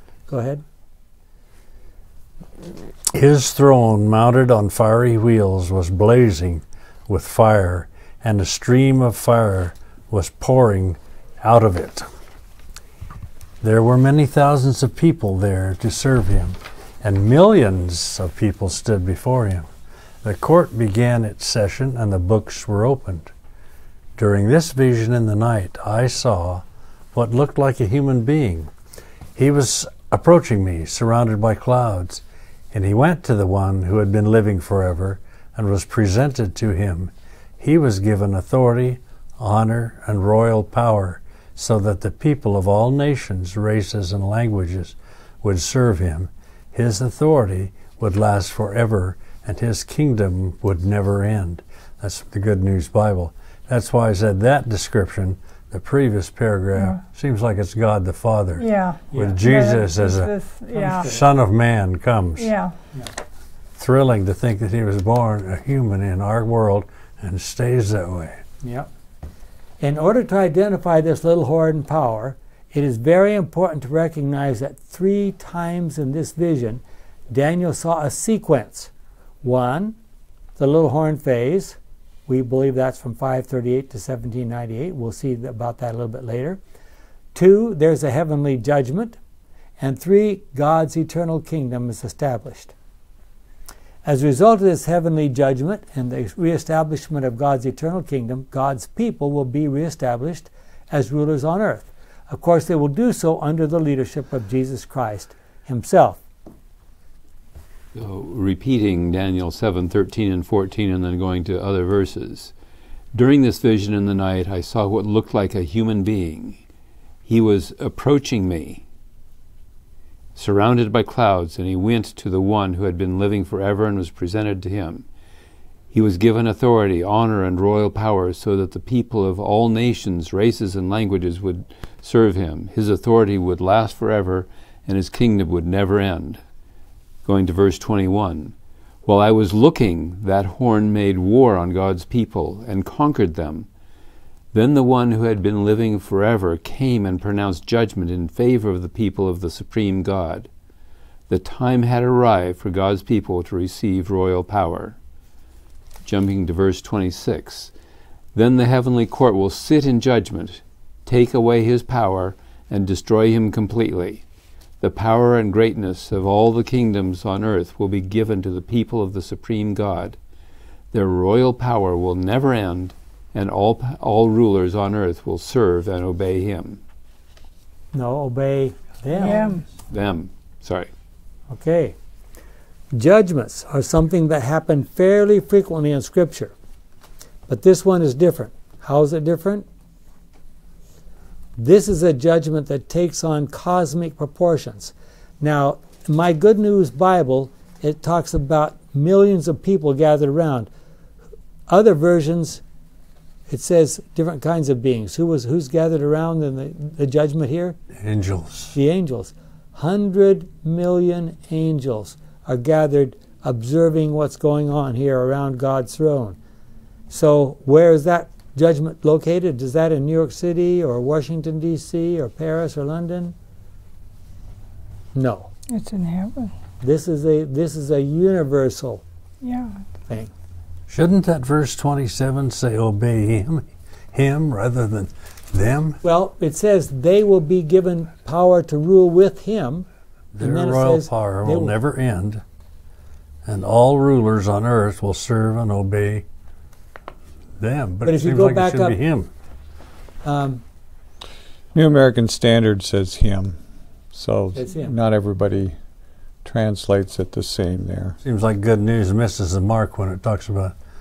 Go ahead. His throne, mounted on fiery wheels, was blazing with fire, and a stream of fire was pouring out of it. There were many thousands of people there to serve him, and millions of people stood before him. The court began its session, and the books were opened. During this vision in the night, I saw what looked like a human being. He was approaching me, surrounded by clouds. And he went to the one who had been living forever and was presented to him. He was given authority, honor, and royal power so that the people of all nations, races, and languages would serve him. His authority would last forever and his kingdom would never end. That's the Good News Bible. That's why I said that description, the previous paragraph, seems like it's God the Father. Yeah. With Yeah. Jesus Yeah, as a this- yeah, Son of Man comes. yeah, Thrilling to think that he was born a human in our world and stays that way. Yep. In order to identify this little horn power, it is very important to recognize that three times in this vision, Daniel saw a sequence. One, the little horn phase. We believe that's from 538 to 1798. We'll see about that a little bit later. Two, there's a heavenly judgment. And three, God's eternal kingdom is established. As a result of this heavenly judgment and the reestablishment of God's eternal kingdom, God's people will be reestablished as rulers on earth. Of course, they will do so under the leadership of Jesus Christ himself. So, repeating Daniel 7 13 and 14, and then going to other verses. During this vision in the night, I saw what looked like a human being. He was approaching me, surrounded by clouds, and he went to the one who had been living forever and was presented to him. He was given authority, honor, and royal power so that the people of all nations, races, and languages would serve him. His authority would last forever, and his kingdom would never end. Going to verse 21. While I was looking, that horn made war on God's people and conquered them. Then the one who had been living forever came and pronounced judgment in favor of the people of the supreme God. The time had arrived for God's people to receive royal power. Jumping to verse 26. Then the heavenly court will sit in judgment, take away his power, and destroy him completely. The power and greatness of all the kingdoms on earth will be given to the people of the supreme God. Their royal power will never end, and all, all rulers on earth will serve and obey him. No, obey them. Them. Them. Sorry. Okay. Judgments are something that happen fairly frequently in Scripture. But this one is different. How is it different? This is a judgment that takes on cosmic proportions. Now, my Good News Bible, it talks about millions of people gathered around. Other versions, it says different kinds of beings. Who was who's gathered around in the, the judgment here? Angels. The angels. Hundred million angels are gathered observing what's going on here around God's throne. So where is that judgment located? Is that in New York City or Washington D.C. or Paris or London? No. It's in heaven. This is a this is a universal Yeah. thing. Shouldn't that verse 27 say obey him, him rather than them? Well, it says they will be given power to rule with him. Their then royal says power will will- never end, and all rulers on earth will serve and obey them. But, But it if you go like back it should up- be him. Um, New American Standard says him, so him. not everybody translates it the same there. Seems like good news misses the mark when it talks about